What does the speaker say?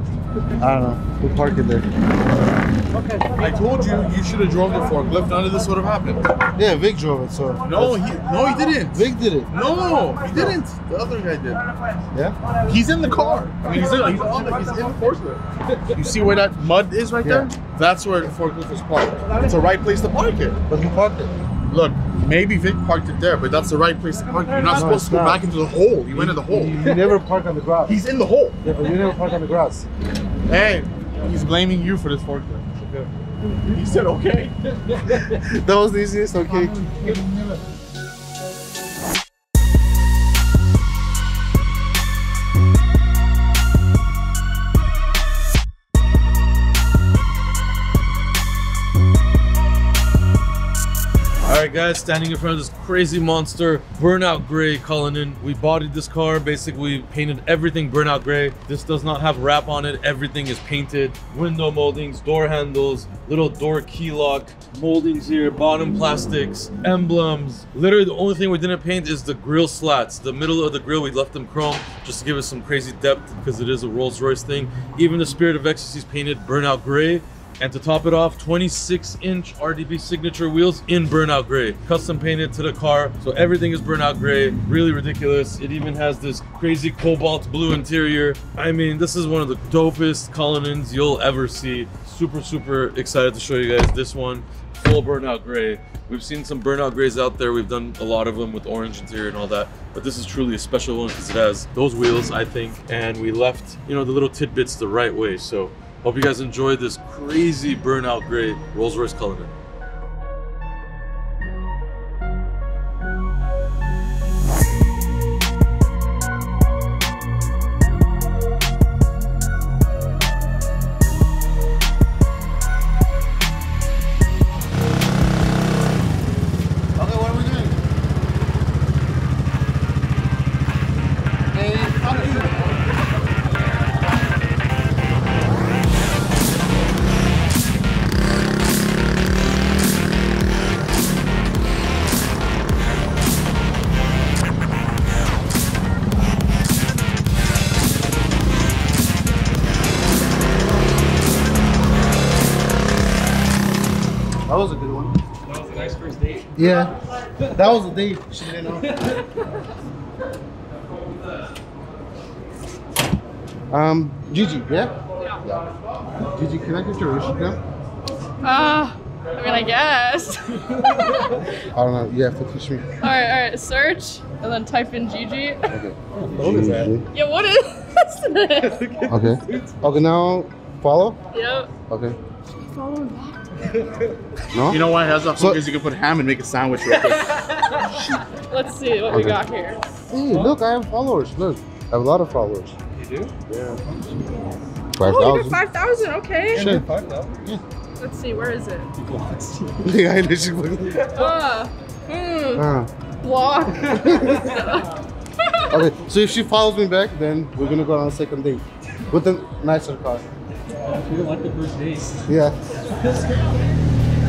I don't know. We parked it there. Okay. I told you you should have drove the forklift. None of this would have happened. Yeah, Vic drove it, so. No, he no he didn't. Vic did it. No, he didn't. The other guy did. Yeah? He's in the car. I mean, he's in, he's on the, he's in the forklift. You see where that mud is right Yeah. there? That's where the forklift is parked. It's the right place to park it. But who parked it? Look, maybe Vic parked it there, but that's the right place to park it. You're not No, supposed to go not. back into the hole. You went in the hole. You, you never park on the grass. He's in the hole. yeah, but you never park on the grass. Hey, he's blaming you for this forklift. He said okay. That was the easiest, okay. Guys, standing in front of this crazy monster, burnout gray Cullinan. We bodied this car, basically painted everything burnout gray. This does not have wrap on it. Everything is painted. Window moldings, door handles, little door key lock, moldings here, bottom plastics, emblems. Literally, the only thing we didn't paint is the grill slats. The middle of the grill, we left them chrome just to give us some crazy depth because it is a Rolls Royce thing. Even the Spirit of Ecstasy is painted burnout gray. And to top it off, 26 inch RDB signature wheels in burnout gray. Custom painted to the car. So everything is burnout gray. Really ridiculous. It even has this crazy cobalt blue interior. I mean, this is one of the dopest Cullinans you'll ever see. Super, super excited to show you guys this one. Full burnout gray. We've seen some burnout grays out there. We've done a lot of them with orange interior and all that. But this is truly a special one because it has those wheels, I think. And we left, you know, the little tidbits the right way. So Hope you guys enjoyed this crazy burnout gray Rolls Royce Cullinan. Yeah, that was a date. She didn't know. Um, Gigi, yeah? Yeah. Gigi, can I get your Instagram? Uh, I mean, I guess. I don't know. You have to teach me. right, all right. Search and then type in Gigi. Okay. is that? Gigi. yeah, what is this? Okay. Okay, now follow. yep. Okay. Follow back. No? You know why it has that So- hook is you can put ham and make a sandwich real quick. Let's see what we got here. Hey, look, I have followers. Look, I have a lot of followers. You do? Five Oh, you thousand. got 5,000. Okay. Shit. Five thousand. Let's see. Where is it? Yeah, I literally- Uh, hmm. Ah. Block. Okay, so if she follows me back, then we're gonna go on a second date with a nicer car. You don't like the first date. Yeah.